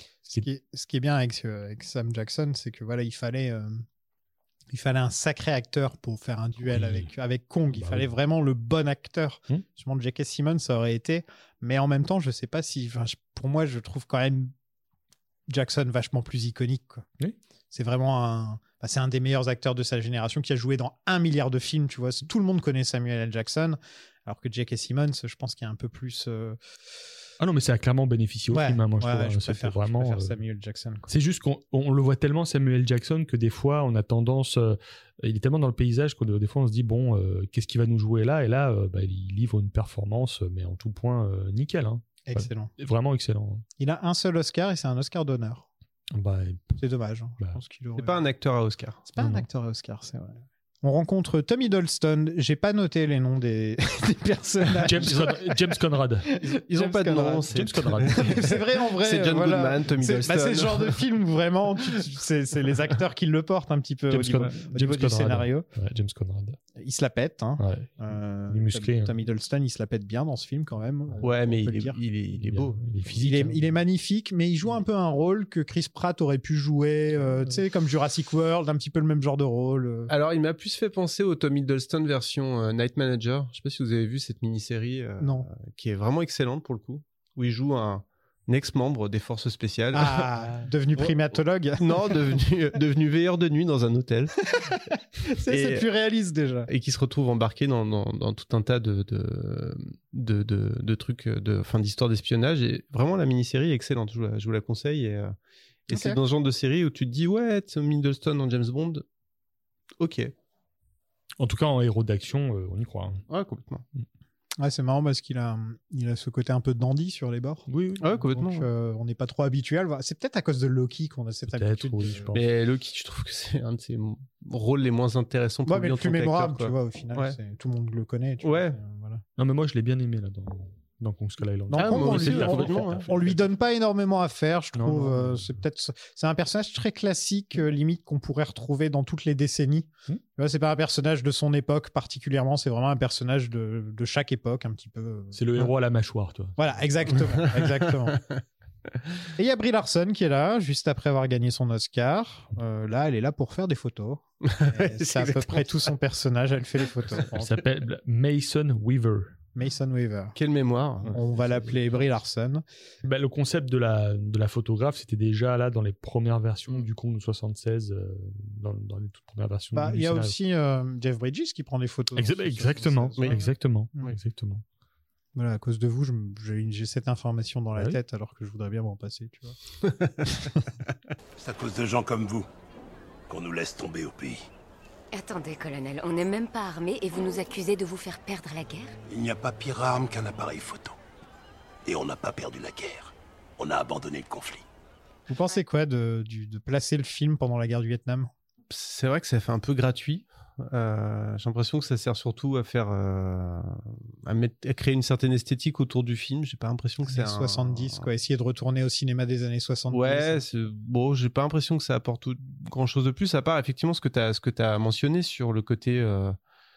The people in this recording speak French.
Ce qui, est, ce qui est bien avec, euh, avec Sam Jackson, c'est que voilà, il fallait, euh, il fallait un sacré acteur pour faire un duel Oui. avec, avec Kong. Il Bah fallait oui. vraiment le bon acteur. Mm. Sûrement J.K. Simmons ça aurait été. Mais en même temps, je sais pas si. enfin, je- Pour moi, je trouve quand même Jackson vachement plus iconique. quoi. Oui. C'est vraiment un. bah, c'est un des meilleurs acteurs de sa génération qui a joué dans un milliard de films, tu vois. C'est- Tout le monde connaît Samuel L. Jackson, alors que J.K. Simmons, je pense qu'il y a un peu plus. euh, Ah non, mais ça a clairement bénéficié au ouais, film, hein, moi je ouais, trouve. hein, je c'était préfère, je vraiment. préfère euh, Samuel Jackson. quoi. C'est juste qu'on on le voit tellement Samuel Jackson que des fois on a tendance, euh, il est tellement dans le paysage que des fois on se dit bon euh, qu'est-ce qu'il va nous jouer là et là euh, bah, il livre une performance euh, mais en tout point euh, nickel, hein. Excellent. vraiment excellent. Il a un seul Oscar et c'est un Oscar d'honneur. Bah, C'est dommage. hein. Je Bah, pense qu'il aurait- C'est pas un acteur à Oscar. C'est pas non, un non. acteur à Oscar, c'est vrai. On rencontre Tom Hiddleston. J'ai pas noté les noms des, des personnages. James, Con- James Conrad. Ils ont James pas de Conrad. nom. c'est- James Conrad. c'est vrai en vrai. C'est John euh, voilà. Goodman, Tommy C'est bah, Hiddleston. c'est le genre de film où vraiment, tu- tu- c'est c'est les acteurs qui le portent un petit peu au James niveau, Con- au James niveau du Conrad. scénario. Ouais, James Conrad. Il se la pète. Hein. Ouais. Euh, Il est musclé, Tom, hein. Tom Hiddleston, il se la pète bien dans ce film quand même. Ouais, mais peut il le est, dire. il est- il est bien. beau. Il est physique. il, est, hein. il est magnifique, mais il joue un peu un rôle que Chris Pratt aurait pu jouer, euh, tu sais, comme Jurassic World, un petit peu le même genre de rôle. euh. Alors, il m'a plus fait penser au Tom Hiddleston version euh, Night Manager. Je sais pas si vous avez vu cette mini-série euh, Non. qui est vraiment excellente pour le coup, où il joue un, un ex-membre des forces spéciales. Ah, devenu Ouais. primatologue, Non, devenu, devenu veilleur de nuit dans un hôtel C'est- c'est Et- plus réaliste déjà. et qui se retrouve embarqué dans, dans- dans tout un tas de, de, de, de- de trucs, de, enfin, d'histoires d'espionnage. Et vraiment, la mini-série est excellente. Je vous la, je vous la conseille. Et, euh, et Ok. c'est dans ce genre de série où tu te dis, ouais, Tom Hiddleston en James Bond. Ok. En tout cas, en héros d'action, euh, on y croit. hein. Ouais, complètement. Ouais, c'est marrant parce qu'il a, il a ce côté un peu dandy sur les bords. Oui, oui. Ouais, complètement. Donc, euh, on n'est pas trop habitué à le voir. C'est peut-être à cause de Loki qu'on a cette Peut-être, habitude. oui, de- je pense. Mais Loki, je trouve que c'est un de ses m- rôles les moins intéressants pour Ouais, mais lui le en plus tant qu'acteur, mémorable, quoi. tu vois, au final, Ouais. c'est- tout le monde le connaît. tu Ouais. vois, c'est- voilà. Non, mais moi, je l'ai bien aimé là dans, dans Kong Skull Island. Dans Ah, Kong, moi on aussi, lui- on- complètement, hein. On lui donne pas énormément à faire, je Non, trouve. non. euh, c'est peut-être, c'est un personnage très classique, euh, limite qu'on pourrait retrouver dans toutes les décennies. Hmm. Tu vois, c'est pas un personnage de son époque particulièrement, c'est vraiment un personnage de, de chaque époque, un petit peu. euh, C'est le Ouais. héros à la mâchoire, toi. Voilà, exactement, exactement. Et il y a Brie Larson qui est là, juste après avoir gagné son Oscar. Euh, là, elle est là pour faire des photos. Et C'est C'est à peu exactement près tout son personnage, elle fait les photos. Il s'appelle Mason Weaver. Mason Weaver. Quelle mémoire. On va l'appeler Brie Larson. Bah, le concept de la, de la photographe, c'était déjà là dans les premières versions du Kong 76, euh, dans, dans les toutes premières versions. Bah, du il y a scénario. aussi euh, Jeff Bridges qui prend des photos. Exa- dans ce- exactement, sur- sur- sur- exactement, Oui. exactement. Voilà, à cause de vous, je me- j'ai une- j'ai cette information dans Bah la Ah oui. tête alors que je voudrais bien m'en passer, tu vois. C'est à cause de gens comme vous qu'on nous laisse tomber au pays. Attendez, colonel, on n'est même pas armé et vous nous accusez de vous faire perdre la guerre Il n'y a pas pire arme qu'un appareil photo. Et on n'a pas perdu la guerre. On a abandonné le conflit. Vous pensez quoi de, du- de placer le film pendant la guerre du Vietnam C'est vrai que ça fait un peu gratuit. Euh, J'ai l'impression que ça sert surtout à faire, euh, à, mettre- à créer une certaine esthétique autour du film. J'ai pas l'impression que c'est C'est un- 70, quoi. Essayer de retourner au cinéma des années 70. Ouais, c'est- bon, j'ai pas l'impression que ça apporte tout- grand chose de plus, à part effectivement ce que tu as, as mentionné sur le côté euh,